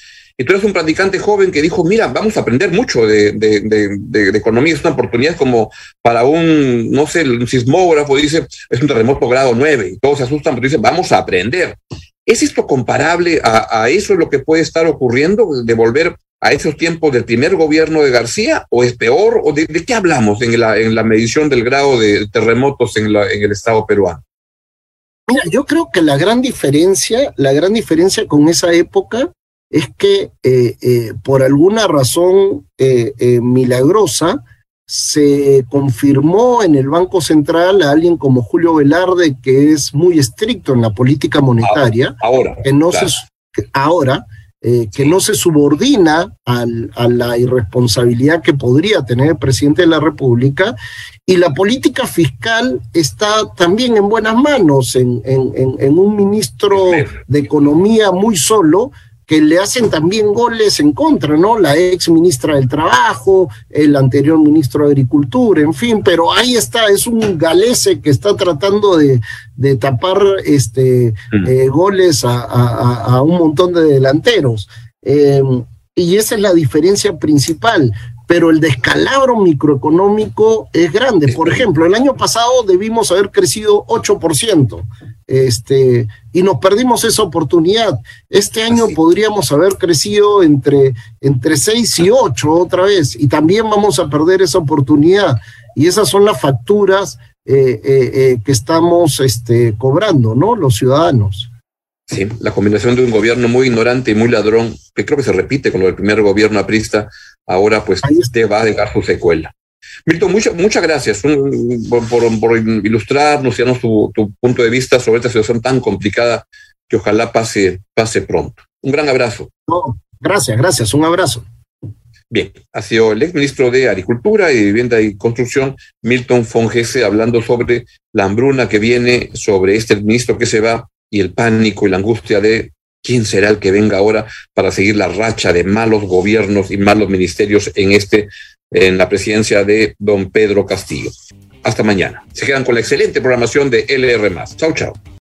Y tú eres un practicante joven que dijo, mira, vamos a aprender mucho de, economía, es una oportunidad como para un, no sé, un sismógrafo, dice, es un terremoto grado 9, y todos se asustan, pero dice, vamos a aprender. ¿Es esto comparable a, eso lo que puede estar ocurriendo, de volver a esos tiempos del primer gobierno de García o es peor? ¿O de, qué hablamos en la, en la medición del grado de terremotos en el estado peruano? Mira, yo creo que la gran diferencia, la gran diferencia con esa época es que eh, eh, por alguna razón eh, milagrosa se confirmó en el Banco Central a alguien como Julio Velarde, que es muy estricto en la política monetaria. Ahora. Que no se, ahora, eh, que no se subordina al, a la irresponsabilidad que podría tener el presidente de la República, y la política fiscal está también en buenas manos, en, en, en un ministro de Economía muy solo, que le hacen también goles en contra, ¿no? La ex ministra del Trabajo, el anterior ministro de Agricultura, en fin, pero ahí está, es un galese que está tratando de, de tapar este, mm. eh, goles a, a, a, un montón de delanteros. Eh, y esa es la diferencia principal pero el descalabro microeconómico es grande. Por ejemplo, el año pasado debimos haber crecido 8%, este, y nos perdimos esa oportunidad. Este año podríamos haber crecido entre, entre 6 y 8 otra vez, y también vamos a perder esa oportunidad. Y esas son las facturas eh, eh, eh, que estamos este, cobrando, ¿no? Los ciudadanos. Sí, la combinación de un gobierno muy ignorante y muy ladrón, que creo que se repite con lo del primer gobierno aprista, ahora pues te va a dejar su secuela. Milton, muchas muchas gracias por, por, ilustrarnos y darnos tu, tu, punto de vista sobre esta situación tan complicada que ojalá pase, pase pronto. Un gran abrazo. gracias, gracias, un abrazo. Bien, ha sido el exministro de Agricultura y Vivienda y Construcción, Milton Fongese, hablando sobre la hambruna que viene, sobre este ministro que se va y el pánico y la angustia de quién será el que venga ahora para seguir la racha de malos gobiernos y malos ministerios en este en la presidencia de don Pedro Castillo. Hasta mañana. Se quedan con la excelente programación de LR+. Chau, chau.